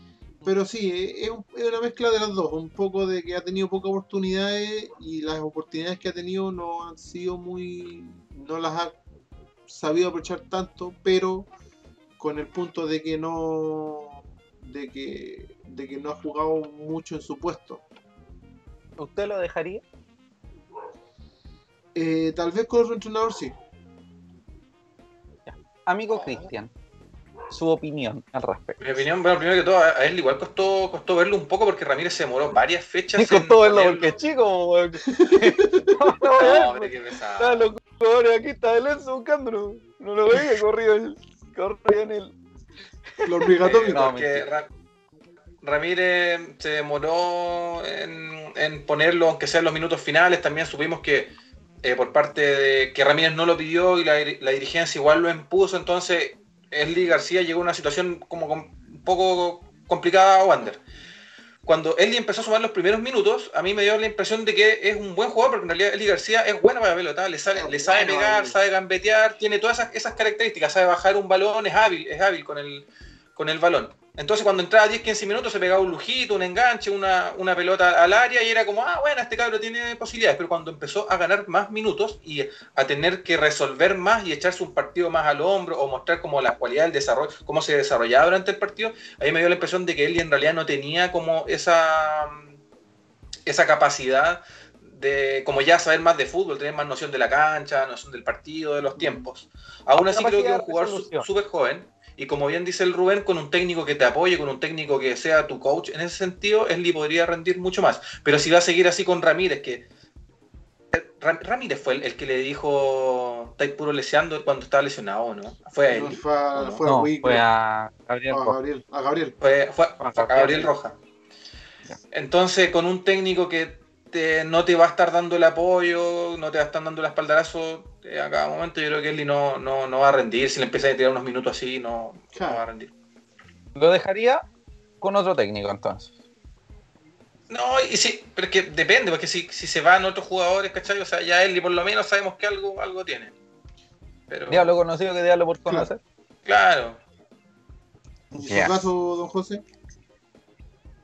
Pero sí, es, una mezcla de las dos, un poco de que ha tenido pocas oportunidades y las oportunidades que ha tenido no han sido muy, no las ha sabido aprovechar tanto, pero con el punto de que no de que, de que no ha jugado mucho en su puesto. ¿Usted lo dejaría? Eh, tal vez con otro entrenador sí. Amigo Cristian, su opinión al respecto. Mi opinión, bueno, primero que todo, a él igual costó, costó verlo un poco porque Ramírez se demoró varias fechas. Sí, costó verlo porque es chico, no, hombre, qué pesado. aquí está el Enzo buscándolo. No lo veía, corrió, el, corrió en el, lo obligatorio. no, porque Ramírez se demoró en, ponerlo, aunque sea en los minutos finales. También supimos que eh, por parte de que Ramírez no lo pidió y la, dirigencia igual lo impuso. Entonces, Esli García llegó a una situación como un poco complicada a Wander cuando Eli empezó a sumar los primeros minutos, a mí me dio la impresión de que es un buen jugador, porque en realidad Eli García es bueno para la pelota, le, sale, le sabe pegar, sabe gambetear, tiene todas esas, esas, características, sabe bajar un balón, es hábil, es hábil con el, con el balón. Entonces cuando entraba 10, 15 minutos se pegaba un lujito, un enganche, una, pelota al área y era como, ah, bueno, este cabro tiene posibilidades. Pero cuando empezó a ganar más minutos y a tener que resolver más y echarse un partido más al hombro o mostrar como la cualidad del desarrollo, cómo se desarrollaba durante el partido, ahí me dio la impresión de que él en realidad no tenía como esa, esa capacidad de como ya saber más de fútbol, tener más noción de la cancha, noción del partido, de los tiempos. Aún así creo que es un jugador súper joven y como bien dice el Rubén, con un técnico que te apoye, con un técnico que sea tu coach, en ese sentido, Esli podría rendir mucho más. Pero si va a seguir así con Ramírez, que Ramírez fue el, que le dijo, estáis puro leseando cuando estaba lesionado, ¿no? Fue a él. fue, a, Gabriel, a Gabriel. Fue, a Gabriel Roja. Entonces, con un técnico que no te va a estar dando el apoyo, no te va a estar dando el espaldarazo eh, a cada momento, yo creo que Eli no, no, va a rendir. Si le empieza a tirar unos minutos así, no, va a rendir. Lo dejaría con otro técnico entonces. No, y sí, pero es que depende, porque si, se van otros jugadores, ¿cachai? O sea, ya Eli por lo menos sabemos que algo, algo tiene. Pero... Diablo conocido que diablo por conocer. Claro. ¿En su caso, don José?